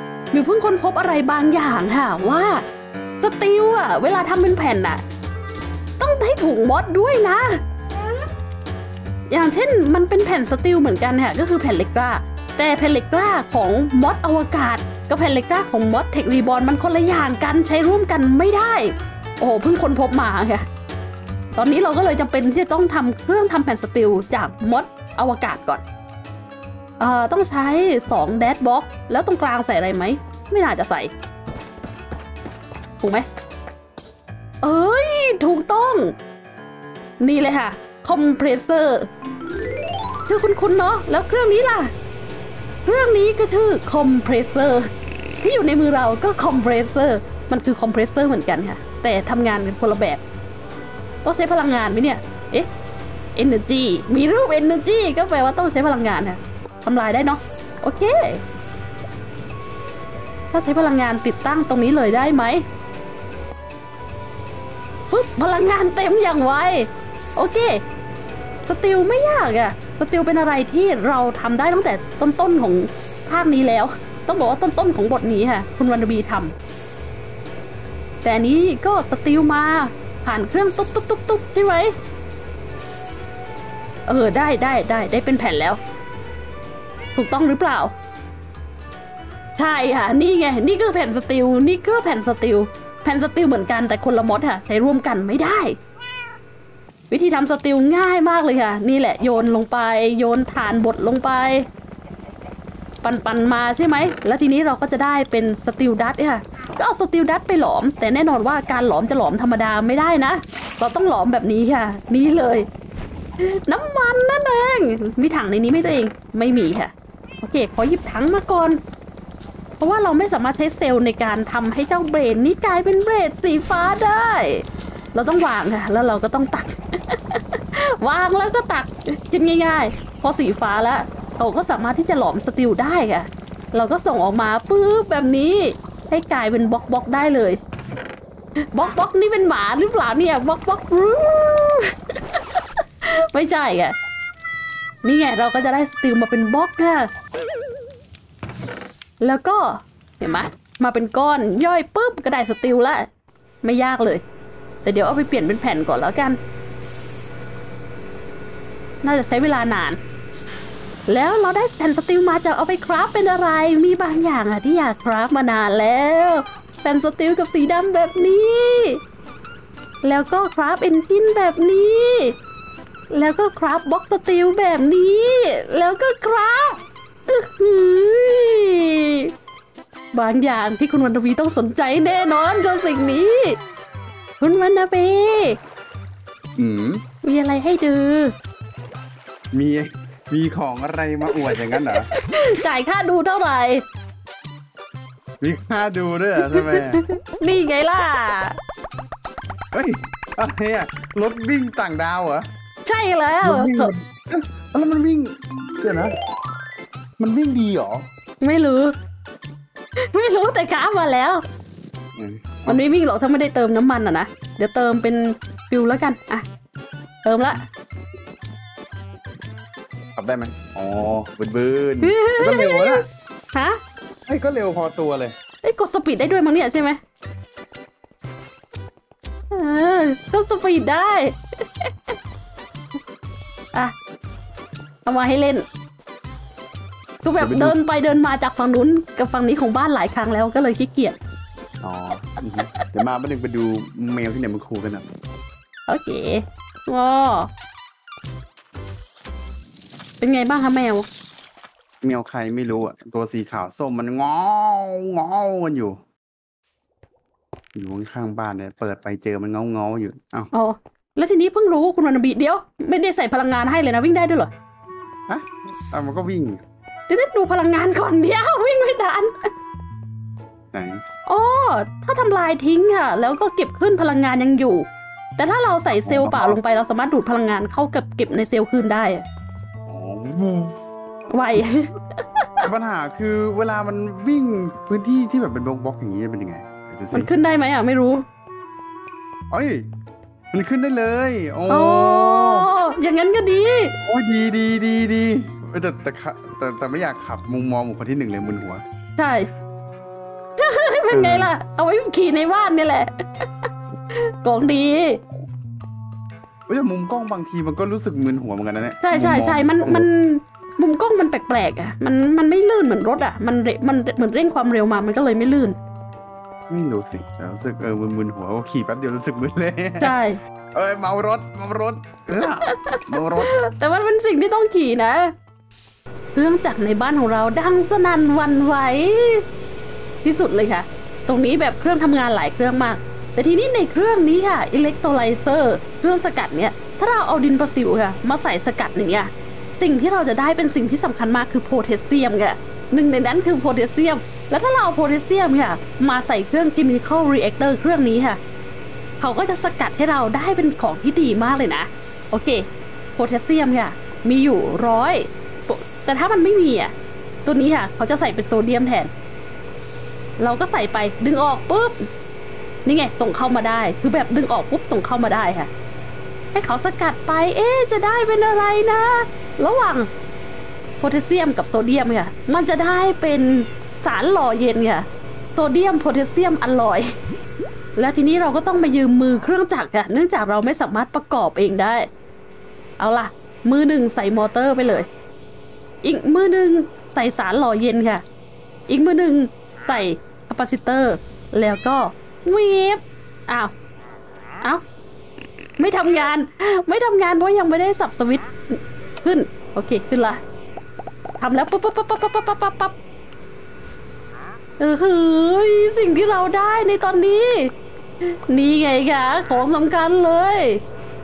มิวเพิ่งค้นพบอะไรบางอย่างค่ะว่าสติลอะเวลาทำเป็นแผ่นอะต้องให้ถุงมดด้วยนะ อย่างเช่นมันเป็นแผ่นสติลเหมือนกันค่ะก็คือแผ่นเหล็กกล้า แต่แผ่นเหล็กกล้าของมดอวกาศกับแผ่นเหล็กกล้าของมดเทครีบอลมันคนละอย่างกันใช้ร่วมกันไม่ได้ โอ้เพิ่งค้นพบมาค่ะ ตอนนี้เราก็เลยจำเป็นที่จะต้องทำเครื่องทำแผ่นสติลจากมดอวกาศก่อนเอ่อต้องใช้2แดดบ็อกแล้วตรงกลางใส่อะไรไหม ไม่น่าจะใส่ ถูกไหม เอ้ย ถูกต้อง นี่เลยค่ะ คอมเพรสเซอร์ชื่อคุ้นๆเนาะแล้วเครื่องนี้ล่ะ เครื่องนี้ก็ชื่อคอมเพรสเซอร์ที่อยู่ในมือเราก็คอมเพรสเซอร์มันคือคอมเพรสเซอร์เหมือนกันค่ะ แต่ทำงานกันคนละแบบ ต้องใช้พลังงานไหมเนี่ย เอ๊ะ energy มีรูป energy ก็แปลว่าต้องใช้พลังงานค่ะทำลายได้เนาะ โอเค ถ้าใช้พลังงานติดตั้งตรงนี้เลยได้ไหมปึ๊บพลังงานเต็มอย่างไว โอเค สติลไม่ยากอะสติลเป็นอะไรที่เราทำได้ตั้งแต่ต้นๆของภาคนี้แล้ว ต้องบอกว่าต้นๆของบทนี้ค่ะ คุณวันบีทำแต่อันนี้ก็สติลมา ผ่านเครื่องตุ๊บตุ๊บตุ๊บตุ๊บใช่ไหมเออได้ได้ได้ได้เป็นแผ่นแล้ว ถูกต้องหรือเปล่า ใช่ค่ะ นี่ไง นี่ก็แผ่นสติลนี่ก็แผ่นสติลแผ่นสติลเหมือนกันแต่คนละมดค่ะ ใช้ร่วมกันไม่ได้ วิธีทำสติลง่ายมากเลยค่ะ นี่แหละโยนลงไป โยนฐานบดลงไป ปันปันๆมาใช่ไหม แล้วทีนี้เราก็จะได้เป็นสติลดัตค่ะ ก็เอาสติลดัตไปหลอม แต่แน่นอนว่าการหลอมจะหลอมธรรมดาไม่ได้นะ เราต้องหลอมแบบนี้ค่ะ นี่เลย น้ำมันนั่นเอง มีถังในนี้ไหมตัวเอง ไม่มีค่ะ โอเค ขอหยิบถังมาก่อน เพราะว่าเราไม่สามารถใช้เซลล์ในการทำให้เจ้าเบรดนี้กลายเป็นเบรดสีฟ้าได้ เราต้องวางค่ะ แล้วเราก็ต้องตัก วางแล้วก็ตักกินง่าย ๆ พอสีฟ้าแล้ว เราก็สามารถที่จะหลอมสติลได้ค่ะเราก็ส่งออกมาปุ๊บแบบนี้ ให้กลายเป็นบล็อกบล็อกได้เลยบล็อกบล็อกนี่เป็นหมาหรือเปล่าเนี่ยบล็อกบล็อกไม่ใช่ค่ะนี่ไงเราก็จะได้สติลมาเป็นบล็อกค่ะแล้วก็เห็นไหมมาเป็นก้อนย่อยปุ๊บก็ได้สติลละไม่ยากเลย แต่เดี๋ยวเอาไปเปลี่ยนเป็นแผ่นก่อนแล้วกัน น่าจะใช้เวลานาน แล้วเราได้แผ่นสติลมาจะเอาไปคราฟเป็นอะไร มีบางอย่างอะที่อยากคราฟมานานแล้วแผ่นสติลกับสีดำแบบนี้ แล้วก็คราฟเอนจินแบบนี้ แล้วก็คราฟบ็อกสติลแบบนี้ แล้วก็คราฟอื้อหือบางอย่างที่คุณวันทวีต้องสนใจแน่นอนกับสิ่งนี้ คุณวันนาเบอืมมีอะไรให้ดู มี มีของอะไรมาอวดอย่างนั้นเหรอ จ่ายค่าดูเท่าไหร่ มีค่าดูด้วยเหรอใช่ไหมนี่ไงล่ะ เฮ้ยอะไรอะรถวิ่งต่างดาวเหรอ ใช่แล้วรถวิ่งเอ้าแล้วมันวิ่งเดี๋ยวนะ มันวิ่งดีเหรอ ไม่รู้ ไม่รู้แต่กราฟมาแล้วอืมมันไม่วิ่งหรอกถ้าไม่ได้เติมน้ำมันอะนะ เดี๋ยวเติมเป็นฟิวแล้วกัน อะ เติมละ ขับได้ไหมอ๋อบืนบืนก็เร็วนะฮะไอ้ยก็เร็วพอตัวเลยเอ้ยกดสปีดได้ด้วยมั้งเนี่ยใช่ไหมเออก็สปีดได้อะเอามาให้เล่นก็แบบเดินไปเดินมาจากฝั่งนู้นกับฝั่งนี้ของบ้านหลายครั้งแล้วก็เลยขี้เกียจอ๋ออือฮึเดี๋ยวมาบ้านหนึ่งไปดูแมวที่ไหนมันคูกันอะโอเคว้า เป็นไงบ้างคะแมว แมวใครไม่รู้อะ ตัวสีขาวส้มมันงองอกันอยู่ อยู่ข้างๆบ้านเนี่ย เปิดไปเจอมันเงาเงาๆอยู่อ้าวอ๋อแล้วทีนี้เพิ่งรู้คุณวันนบีเดี๋ยว ไม่ได้ใส่พลังงานให้เลยนะวิ่งได้ด้วยเหรอฮะอ้าวมันก็วิ่งเดี๋ยวดูพลังงานก่อนเดี๋ยววิ่งไม่ทันไหนอ๋อถ้าทำลายทิ้งค่ะ แล้วก็เก็บขึ้นพลังงานยังอยู่ แต่ถ้าเราใส่เซลล์เปล่าลงไปเราสามารถดูดพลังงานเข้ากับเก็บในเซลล์คืนได้อะอ๋อ ไวแต่ปัญหาคือเวลามันวิ่งพื้นที่ที่แบบเป็นบล็อกๆอย่างนี้เป็นยังไงไหนดูสิมันขึ้นได้ไหมอะไม่รู้เอ้ยมันขึ้นได้เลย โอ้อ๋ออย่างนั้นก็ดี โอ้ยดีดีดีดีเอ้ยแต่แต่ขะแต่แต่ไม่อยากขับมุมมองบุคคลที่หนึ่งเลยมึนหัว ใช่เป็นไงล่ะ เอาไว้ขี่ในบ้านนี่แหละของดีเฮ้ ยแต่มุมกล้องบางทีมันก็รู้สึกมึนหัวเหมือนกันนะเนี่ยใช่ใช่ใช่มันมันมุมกล้องมันแปลกๆอะ มันมันไม่ลื่นเหมือนรถอะ มันเรมันเหมือนเร่งความเร็วมา มันก็เลยไม่ลื่น ไม่รู้สิแต่รู้สึกเออมึนมึนหัวโอ้ขี่แป๊บเดียวรู้สึกมึนเลย ใช่ เอ้ยเมารถเมารถเออเมารถ แต่ว่าเป็นสิ่งที่ต้องขี่นะเครื่องจักรในบ้านของเราดังสนั่นหวันไหวที่สุดเลยค่ะ ตรงนี้แบบเครื่องทำงานหลายเครื่องมาก แต่ทีนี้ในเครื่องนี้ค่ะอิเล็กโทรไลเซอร์เครื่องสกัดเนี่ยถ้าเราเอาดินประสิวค่ะมาใส่สกัดอย่างเงี้ยสิ่งที่เราจะได้เป็นสิ่งที่สำคัญมากคือโพแทสเซียมค่ะหนึ่งในนั้นคือโพแทสเซียม แล้วถ้าเราเอาโพแทสเซียมค่ะมาใส่เครื่อง chemical reactor เครื่องนี้ค่ะเขาก็จะสกัดให้เราได้เป็นของที่ดีมากเลยนะ โอเคโพแทสเซียมค่ะมีอยู่ร้อยแต่ถ้ามันไม่มีอะตัวนี้ค่ะ เขาจะใส่เป็นโซเดียมแทน เราก็ใส่ไปดึงออกปุ๊บ นี่ไงส่งเข้ามาได้คือแบบดึงออกปุ๊บส่งเข้ามาได้ค่ะ ให้เขาสกัดไป เอ๊จะได้เป็นอะไรนะ ระหว่างโพแทสเซียมกับโซเดียมค่ะมันจะได้เป็นสารหล่อเย็นค่ะโซเดียมโพแทสเซียมอร่อย แล้วทีนี้เราก็ต้องมายืมมือเครื่องจักรค่ะเนื่องจากเราไม่สามารถประกอบเองได้ เอาล่ะ มือหนึ่งใส่มอเตอร์ไปเลย อีกมือหนึ่งใส่สารหล่อเย็นค่ะ อีกมือหนึ่งใส่คาปาซิเตอร์ แล้วก็ วีบอ้าวอ้าวไม่ทำงาน ไม่ทำงานเพราะยังไม่ได้สับสวิตขึ้น โอเค ขึ้นละทำแล้วปั๊บปั๊บปั๊บปั๊บปั๊บปั๊บปั๊บปั๊บเออเฮ้ยสิ่งที่เราได้ในตอนนี้ นี่ไงคะของสำคัญเลย